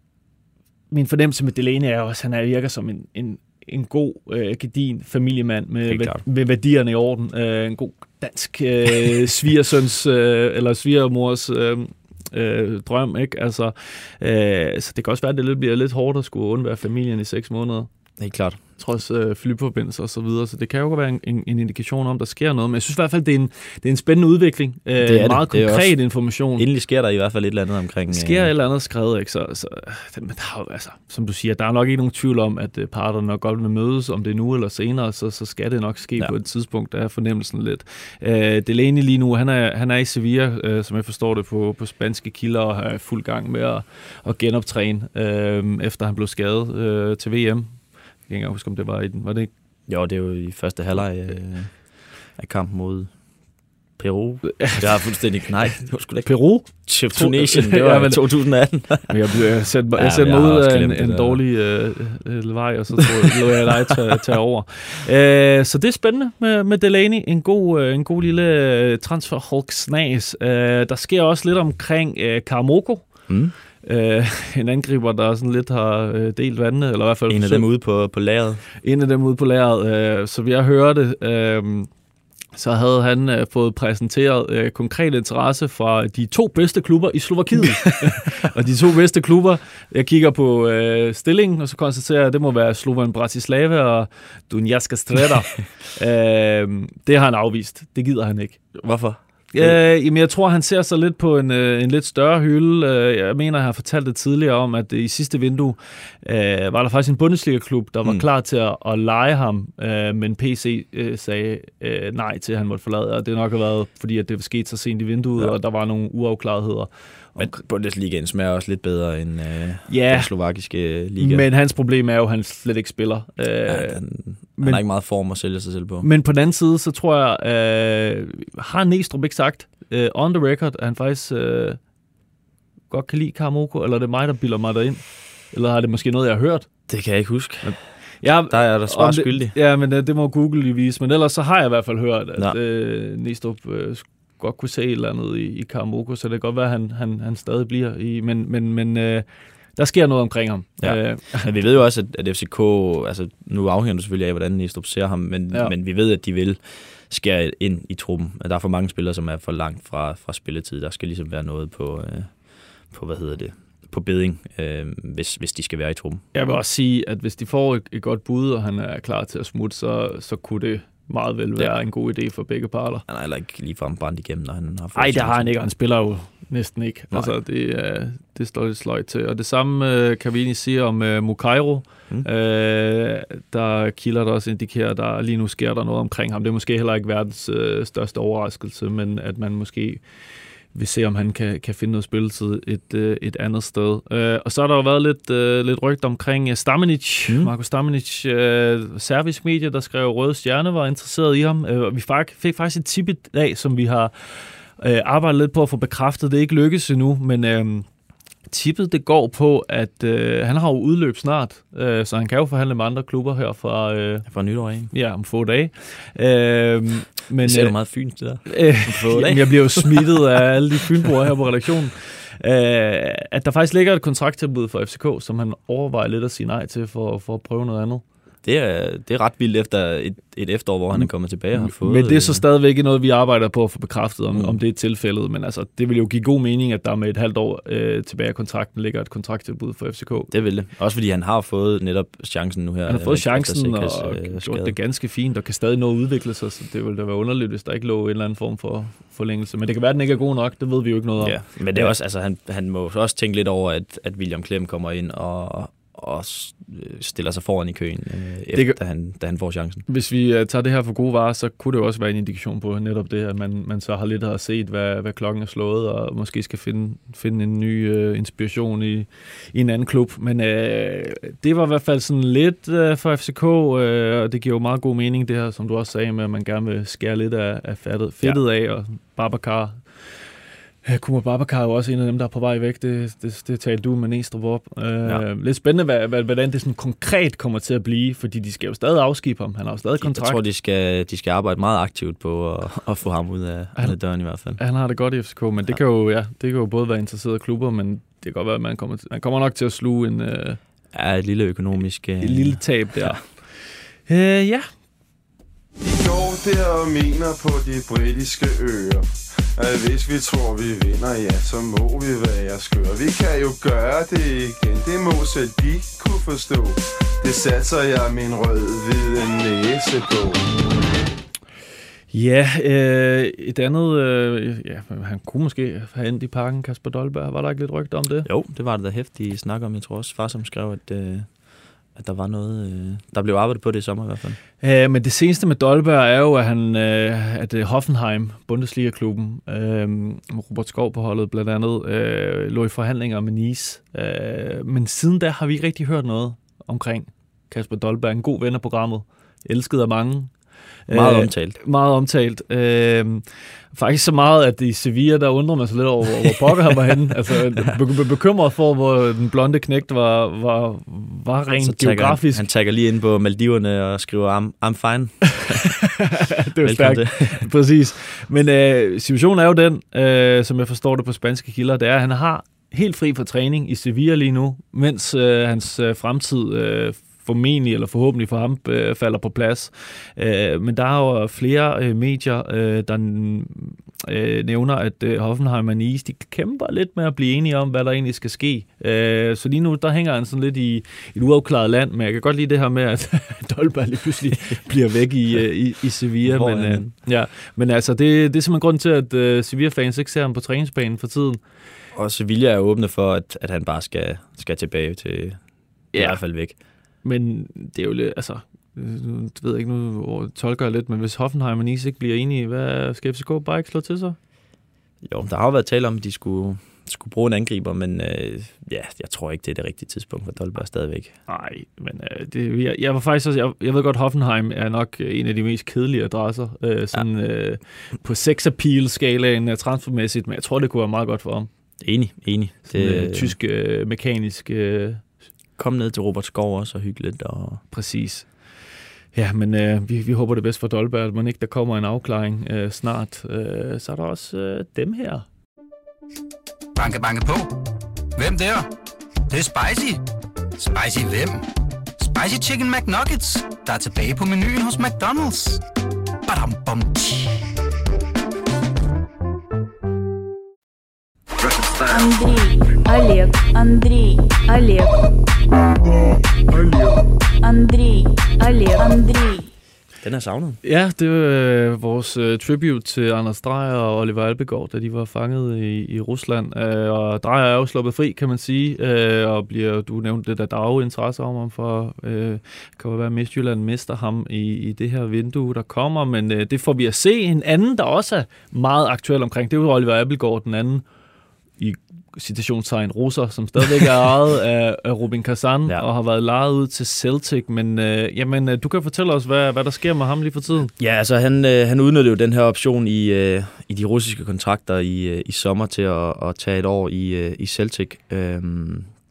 min fornemmelse med Delaney er også, at han er, virker som en, en, en god, øh, gedin familiemand med, med, værdierne i orden. Øh, en god dansk øh, svigersøns, øh, eller svigermors øh, øh, drøm, ikke? Altså, øh, så det kan også være, at det lidt, bliver lidt hårdt at skulle undvære familien i seks måneder Helt klart. trods øh, flyforbindelser og så videre. Så det kan jo være en, en, en indikation om, der sker noget. Men jeg synes i hvert fald, det er en, det er en spændende udvikling. Øh, Det er det. Meget Det er konkret også- information. Endelig sker der i hvert fald et eller andet omkring... Der sker et øh, eller andet skrevet, ikke? Så, så det, men der er jo, altså, som du siger, der er nok ikke nogen tvivl om, at øh, parterne nok godt vil mødes, om det er nu eller senere, så, så skal det nok ske ja. På et tidspunkt, der er fornemmelsen lidt. Øh, Delaney lige nu, han er, han er i Sevilla, øh, som jeg forstår det, på, på spanske kilder, og er fuld gang med at, at genoptræne, øh, efter han blev skadet øh, til VM. Jeg kan ikke huske, om det var i den. Var det ikke Jo, det er jo i første halvleg øh, af kampen mod Peru. Det har fuldstændig... Nej, det var sgu da ikke... Peru? Chef Tunesien, det Ja, var men- i 2018. Men Jeg, blev, jeg sendte mig, Ja, jeg sendte jeg mig har ud af en, en dårlig øh, øh, vej, og så jeg, lå jeg dig tage, tage over. Øh, så det er spændende med, med Delaney. En god, øh, en god lille øh, transfer hulk snas. Øh, der sker også lidt omkring øh, Karamoko. Mm. Øh, en angriber, der sådan lidt har øh, delt vandene, eller i hvert fald En af dem ude på, på lageret. en af dem ude på lærret. Øh, så vi har hørt det, øh, så havde han øh, fået præsenteret øh, konkret interesse fra de to bedste klubber i Slovakiet. og de to bedste klubber, jeg kigger på øh, stillingen, og så konstaterer jeg, at det må være Slovan Bratislava og Dunjaska Streda. øh, det har han afvist. Det gider han ikke. Hvorfor? Øh, jamen, jeg tror, han ser sig lidt på en, øh, en lidt større hylde. Øh, jeg mener, jeg har fortalt det tidligere om, at i sidste vindue øh, var der faktisk en Bundesliga-klub, der var Mm. klar til at, at lege ham, øh, men PC øh, sagde øh, nej til, at han måtte forlade. Og det har nok have været, fordi at det skete så sent i vinduet, ja. Ja. og der var nogle uafklaretheder. Men Bundesligaen smager også lidt bedre end øh, Ja. den slovakiske liga. Men hans problem er jo, at han slet ikke spiller. Øh, ja, den, han men- har ikke meget form at sælge sig selv på. Men på den anden side, så tror jeg, øh, har Næstrup ikke sagt, øh, on the record, at han faktisk øh, godt kan lide Karamoko, eller er det mig, der bilder mig derind? Eller har det måske noget, jeg har hørt? Det kan jeg ikke huske. Jeg, Der er der svar det- skyldig. Ja, men øh, det må Google lige vise. Men ellers så har jeg i hvert fald hørt, at Nå. øh, Næstrup øh, godt kunne se et eller andet i, i Karamoko, så det kan godt være, at han, han, han stadig bliver i. Men, men, men øh, der sker noget omkring ham. Ja. Øh, Men vi ved jo også, at, at FCK, altså nu afhænger det selvfølgelig af, hvordan Næstrup ser ham, men, ja. men vi ved, at de vil skære ind i truppen. At der er for mange spillere, som er for langt fra, fra spilletid. Der skal ligesom være noget på, øh, på hvad hedder det, på beding, øh, hvis, hvis de skal være i truppen. Jeg vil også sige, at hvis de får et, et godt bud, og han er klar til at smutte, så, så kunne det meget vel være ja. en god idé for begge parter. Han er heller ikke ligefrem brændt igennem, når han har fået Nej, det har han ikke, han spiller jo næsten ikke. Nej. Altså, det, er, det står lidt sløjt til. Og det samme øh, kan vi egentlig sige om øh, Mukairo. Mm. Øh, der kilder der også indikerer, at der lige nu sker der noget omkring ham. Det er måske heller ikke verdens øh, største overraskelse, men at man måske vil se, om han kan, kan finde noget spilletid et, øh, et andet sted. Øh, og så har der jo været lidt, øh, lidt rygt omkring øh, Stamenic, Mm. Marco Stamenic, øh, servisk medie, der skrev Røde Stjerne, var interesseret i ham. Øh, og vi fik faktisk et tip i dag, som vi har øh, arbejdet lidt på at få bekræftet. Det er ikke lykkes endnu, men øh, tippet det går på, at øh, han har jo udløb snart, øh, så han kan jo forhandle med andre klubber her fra, øh, For nytår, ikke? ja, om få dage. Øh, men, Det ser øh, meget fynsk, det der. Øh, jamen, jeg bliver jo smittet af alle de fynboer her på redaktionen. Øh, at der faktisk ligger et kontrakttilbud for FCK, som han overvejer lidt at sige nej til for, for at prøve noget andet. Det er, det er ret vildt efter et, et efterår, hvor han er kommet tilbage og har fået... Men det er så øh, stadigvæk ikke noget, vi arbejder på at få bekræftet, om, Mm. om det er tilfældet. Men altså, det vil jo give god mening, at der med et halvt år øh, tilbage af kontrakten ligger et kontrakttilbud for FCK. Det vil det. Også fordi han har fået netop chancen nu her. Han har fået chancen Sikres, og øh, gjort det ganske fint, og kan stadig nå at udvikle sig, så det ville da være underligt, hvis der ikke lå en eller anden form for forlængelse. Men det kan være, at den ikke er god nok, det ved vi jo ikke noget om. Ja, men det er også, altså, han, han må også tænke lidt over, at, at William Klem kommer ind og, og øh, stiller sig foran i køen, øh, efter, kan- da, han, da han får chancen. Hvis vi uh, tager det her for gode varer, så kunne det jo også være en indikation på netop det, at man, man så har lidt har set, hvad, hvad klokken er slået, og måske skal finde, finde en ny uh, inspiration i, i en anden klub. Men uh, det var i hvert fald sådan lidt uh, for FCK, uh, og det giver jo meget god mening, det her, som du også sagde, med at man gerne vil skære lidt af, af fedtet, fedtet ja. af, og Babacar Kuma Babacar er jo også en af dem, der er på vej væk. Det, det, det talte du med Næstrup op. Uh, Ja. Lidt spændende, hvad, hvad, hvordan det sådan konkret kommer til at blive, fordi de skal jo stadig afskibe ham. Han har jo stadig Jeg kontrakt. tror, de skal, de skal arbejde meget aktivt på at, at få ham ud af, Han- af døren i hvert fald. Han har det godt i FCK, men det, Ja. kan jo, ja, det kan jo både være interesserede klubber, men det kan godt være, at man kommer, til, man kommer nok til at sluge en, øh, Ja, et lille økonomisk... Øh, et lille tab der. Ja. Øh, ja, De går der og mener på de britiske øer At hvis vi tror vi vinder, ja så må vi være skøre Vi kan jo gøre det igen, det må selv de kunne forstå Det satser jeg min rød-hvide næse på ja øh, et andet, øh, ja, han kunne måske have endt i parken, Kasper Dolberg. Var der ikke lidt rygter om det? Jo, det var det da hæftige snak om. Jeg tror også, far som skrev, at, øh, at der var noget... Øh, der blev arbejdet på det i sommer i hvert fald. Øh, men det seneste med Dolberg er jo, at, han, øh, at øh, Hoffenheim, Bundesliga-klubben, øh, Robert Skov på holdet blandt andet, øh, lå i forhandlinger med Nice. Øh, men siden da har vi ikke rigtig hørt noget omkring Kasper Dolberg. En god ven af programmet. Elsket af mange. Meget Øh, omtalt. Meget omtalt. Øh, faktisk så meget, at i Sevilla, der undrer man sig lidt over, hvor, pokker han var henne. Altså, be- be- bekymret for, hvor den blonde knægt var, var, var rent Så geografisk. Han, han tagger lige ind på Maldiverne og skriver, I'm, I'm fine. det var stærkt. til. Præcis. Men øh, situationen er jo den, øh, som jeg forstår det på spanske kilder, det er, at han har helt fri for træning i Sevilla lige nu, mens øh, hans øh, fremtid øh, formentlig eller forhåbentlig for ham øh, falder på plads. Øh, men der er jo flere øh, medier, øh, der øh, nævner, at øh, Hoffenheim og Nice, de kæmper lidt med at blive enige om, hvad der egentlig skal ske. Øh, så lige nu, der hænger han sådan lidt i et uafklaret land, men jeg kan godt lide det her med, at Dolberg lige pludselig bliver væk i, øh, i, i Sevilla. Hvor Men, øh, ja, men altså, det, det er simpelthen grund til, at øh, Sevilla-fans ikke ser ham på træningsbanen for tiden. Og Sevilla er åbne for, at, at han bare skal, skal tilbage til... Ja. I hvert fald væk. Men det er jo lidt, altså, øh, nu ved jeg ikke, nu tolker jeg lidt, men hvis Hoffenheim og Nice ikke bliver enige, hvad skal FCK bare ikke slå til sig? Jo, der har jo været tale om, at de skulle, skulle bruge en angriber, men øh, ja, jeg tror ikke, det er det rigtige tidspunkt for Dolberg stadigvæk. Nej, men øh, det, jeg, jeg var faktisk også, jeg, jeg ved godt, Hoffenheim er nok en af de mest kedelige adresser, øh, sådan ja. øh, på sex appeal skalaen øh, transfermæssigt, men jeg tror, det kunne være meget godt for ham. Enig, enig. Det, Det, øh, tysk øh, mekanisk, øh, komme ned til Robert Skov også og hygge lidt. Og... Præcis. Ja, men øh, vi, vi håber det bedst for Dolberg, men ikke der kommer en afklaring øh, snart. Øh, så er der også øh, dem her. Banke, banke på. Hvem der? Det, det er spicy. Spicy hvem? Spicy Chicken McNuggets, der er tilbage på menuen hos McDonald's. Badum, bom, tji. André. Олег, Андрей, Олег. Олег. Андрей, Олеg, Андрей. Den er savnet. Ja, det var øh, vores øh, tribute til Anders Drejer og Oliver Albegaard, da de var fanget i, i Rusland. Øh, og Drejer er jo sluppet fri, kan man sige, øh, og bliver, du nævnte det der drage interesse om ham, for øh, kan være, at Midtjylland mister ham i, i det her vindue, der kommer, men øh, det får vi at se. En anden, der også er meget aktuel omkring, det er jo Oliver Albegaard, den anden citationstegn russer, som stadigvæk er ejet af, af Robin Kazan Ja. og har været lejet ud til Celtic. Men øh, jamen, øh, du kan fortælle os, hvad, hvad der sker med ham lige for tiden. Ja, altså han, øh, han udnyttede jo den her option i, øh, i de russiske kontrakter i, øh, i sommer til at, at tage et år i, øh, i Celtic. Øhm,